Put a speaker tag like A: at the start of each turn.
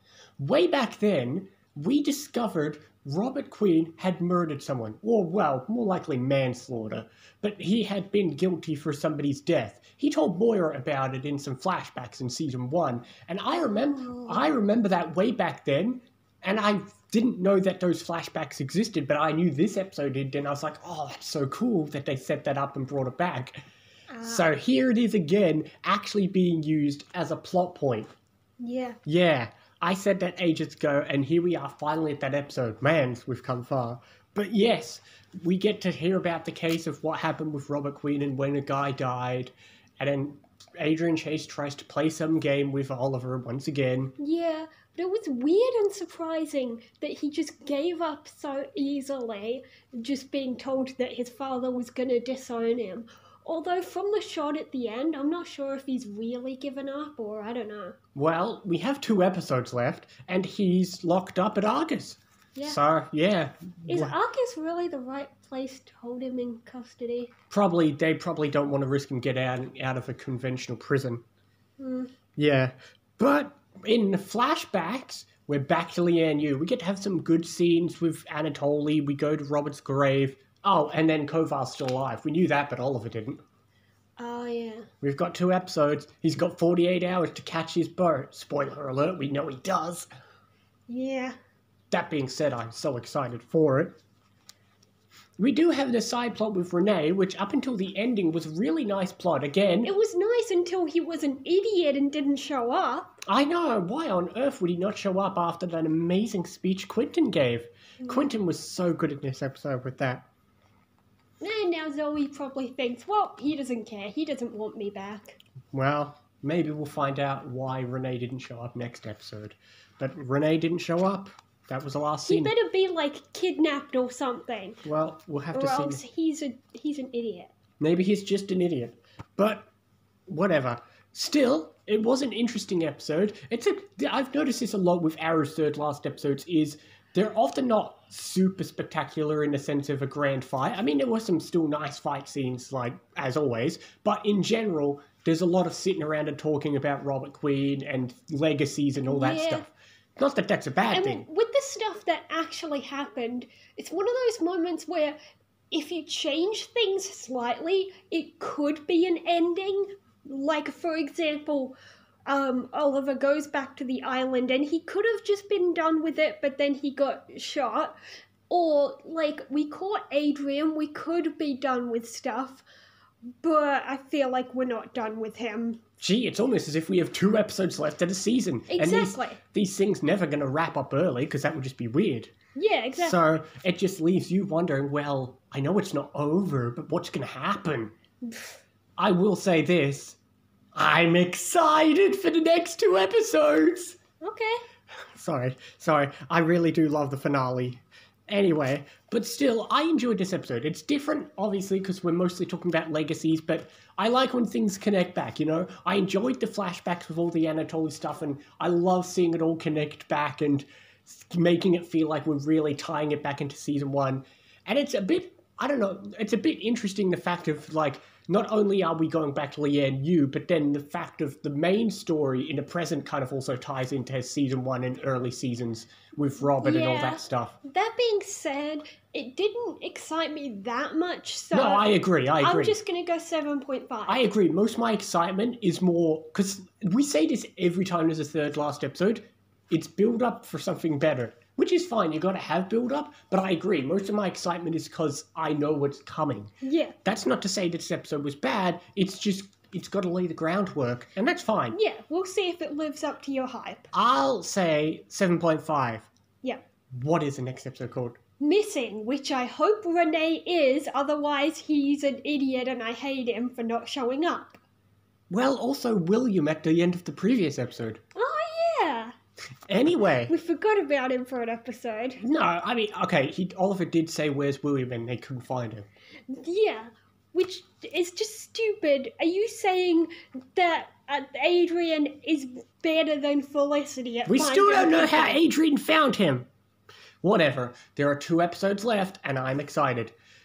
A: Way back then, we discovered Robert Queen had murdered someone, or well, more likely manslaughter, but he had been guilty for somebody's death. He told Moira about it in some flashbacks in season one, and I remember oh. I remember that way back then, and I didn't know that those flashbacks existed, but I knew this episode did, and I was like, oh, that's so cool that they set that up and brought it back. Ah. So here it is again, actually being used as a plot point.
B: Yeah.
A: Yeah, I said that ages ago, and here we are finally at that episode. Man, we've come far. But yes, we get to hear about the case of what happened with Robert Queen and when a guy died, and then Adrian Chase tries to play some game with Oliver once again.
B: Yeah, but it was weird and surprising that he just gave up so easily, just being told that his father was gonna disown him. Although from the shot at the end, I'm not sure if he's really given up or I don't know.
A: Well, we have two episodes left, and he's locked up at Argus.
B: Yeah.
A: So, yeah.
B: Is
A: Wha-
B: Argus really the right place to hold him in custody?
A: probably they probably don't want to risk him get out out of a conventional prison.
B: Hmm.
A: Yeah, but in the flashbacks, we're back to Lian Yu. We get to have some good scenes with Anatoly. We go to Robert's grave. Oh, and then Kovar's still alive. We knew that, but Oliver didn't.
B: Oh yeah.
A: We've got two episodes. He's got 48 hours to catch his boat. Spoiler alert, we know he does.
B: Yeah.
A: That being said, I'm so excited for it. We do have the side plot with Renee, which up until the ending was a really nice plot. Again,
B: It was nice until he was an idiot and didn't show up.
A: I know. Why on earth would he not show up after that amazing speech Quentin gave? Mm. Quentin was so good in this episode with that.
B: And now Zoe probably thinks, well, he doesn't care. He doesn't want me back.
A: Well, maybe we'll find out why Renee didn't show up next episode. But Renee didn't show up. That was the last scene.
B: He better be like kidnapped or something,
A: Well, we'll have
B: or
A: to
B: else he's a he's an idiot.
A: Maybe he's just an idiot. But whatever. Still, it was an interesting episode. It's a I've noticed this a lot with Arrow's third last episodes is they're often not super spectacular in the sense of a grand fight. I mean there were some still nice fight scenes like as always, but in general there's a lot of sitting around and talking about Robert Queen and legacies and all that
B: Yeah.
A: stuff. Not that that's a bad
B: And
A: thing.
B: with the stuff that actually happened, it's one of those moments where if you change things slightly, it could be an ending. Like for example, um, Oliver goes back to the island and he could have just been done with it, but then he got shot. Or like we caught Adrian, we could be done with stuff, but I feel like we're not done with him.
A: Gee, it's almost as if we have two episodes left of the season. And
B: Exactly.
A: these, these things never going to wrap up early because that would just be weird.
B: Yeah, exactly.
A: So it just leaves you wondering, well, I know it's not over, but what's going to happen? I will say this I'm excited for the next two episodes.
B: okay.
A: Sorry, sorry. I really do love the finale. Anyway, but still, I enjoyed this episode. It's different, obviously, because we're mostly talking about legacies, but I like when things connect back, you know? I enjoyed the flashbacks with all the Anatoly stuff, and I love seeing it all connect back and making it feel like we're really tying it back into season one. And it's a bit, I don't know, it's a bit interesting the fact of, like, not only are we going back to Lian Yu, but then the fact of the main story in the present kind of also ties into his season one and early seasons with Robert and all that stuff.
B: That being said, it didn't excite me that much, so
A: no, I agree. I agree.
B: I'm just gonna go seven point five.
A: I agree. Most of my excitement is more because we say this every time there's a third last episode. It's build up for something better, which is fine. You got to have build up, but I agree. Most of my excitement is because I know what's coming.
B: Yeah,
A: That's not to say this episode was bad. It's just it's got to lay the groundwork, and that's fine.
B: yeah. We'll see if it lives up to your hype.
A: I'll say seven point five.
B: Yeah.
A: What is the next episode called?
B: Missing, which I hope Renee is, otherwise he's an idiot and I hate him for not showing up.
A: Well, also William at the end of the previous episode. Anyway,
B: we forgot about him for an episode.
A: no, I mean, okay, he Oliver did say where's William, and they couldn't find him.
B: Yeah, which is just stupid. Are you saying that uh, Adrian is better than Felicity at
A: We still don't know how? Adrian found him. Whatever. There are two episodes left, and I'm excited.